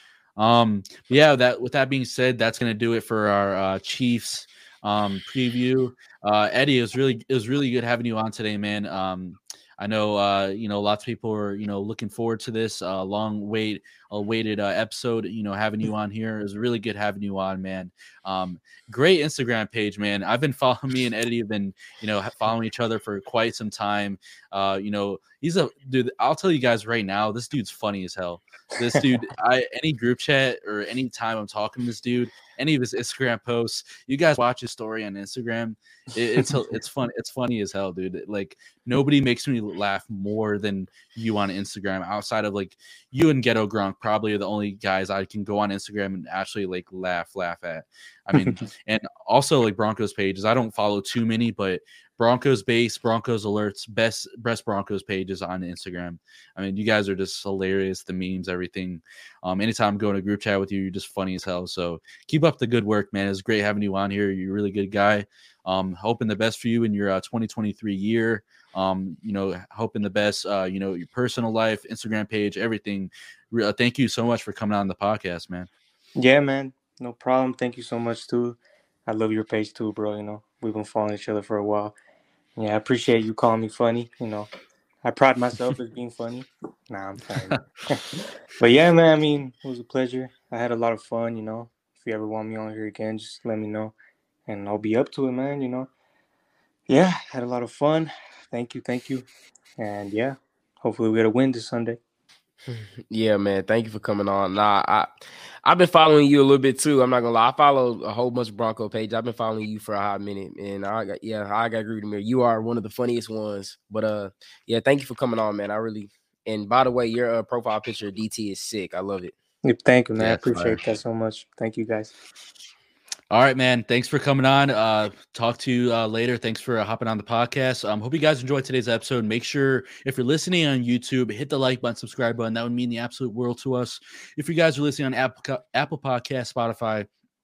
Um, yeah, that with that being said, that's gonna do it for our uh, Chiefs um preview. Uh Eddie, it was really it was really good having you on today, man. Um I know uh, you know lots of people are you know looking forward to this uh, long wait awaited uh, episode. You know having you on here is really good having you on, man. Um, great Instagram page, man. I've been following me and Eddie have been you know following each other for quite some time. Uh, you know he's a dude. I'll tell you guys right now, this dude's funny as hell. This dude, I any group chat or any time I'm talking to this dude, any of his Instagram posts, you guys watch his story on Instagram. It, it's it's fun. It's funny as hell, dude. Like nobody makes me laugh more than you on Instagram. Outside of like you and Ghetto Gronk, probably are the only guys I can go on Instagram and actually like laugh, laugh at. I mean, and also like Broncos pages. I don't follow too many, but Broncos base, Broncos alerts, best best Broncos pages on Instagram. I mean, you guys are just hilarious. The memes, everything. Um, anytime I'm going to group chat with you, you're just funny as hell. So keep up the good work, man. It's great having you on here. You're a really good guy. Um, hoping the best for you in your uh, 2023 year. Um, you know, hoping the best. Uh, you know, your personal life, Instagram page, everything. Uh, thank you so much for coming on the podcast, man. Yeah, man. No problem. Thank you so much too. I love your page too, bro. You know, we've been following each other for a while. Yeah, I appreciate you calling me funny. You know, I pride myself as being funny. Nah, I'm fine. but yeah, man, I mean, it was a pleasure. I had a lot of fun, you know. If you ever want me on here again, just let me know. And I'll be up to it, man, you know. Yeah, had a lot of fun. Thank you, thank you. And yeah, hopefully we get a win this Sunday. Yeah, man. Thank you for coming on. Nah, I I've been following you a little bit too. I'm not gonna lie. I follow a whole bunch of Bronco page. I've been following you for a hot minute, and I got yeah, I got agree with me. You are one of the funniest ones. But uh, yeah, thank you for coming on, man. I really and by the way, your uh, profile picture DT is sick. I love it. Thank you, man. Yeah, I appreciate that so much. Thank you, guys. All right, man. Thanks for coming on. Uh, talk to you uh, later. Thanks for uh, hopping on the podcast. Um, hope you guys enjoyed today's episode. Make sure if you're listening on YouTube, hit the like button, subscribe button. That would mean the absolute world to us. If you guys are listening on Apple Apple Podcast, Spotify,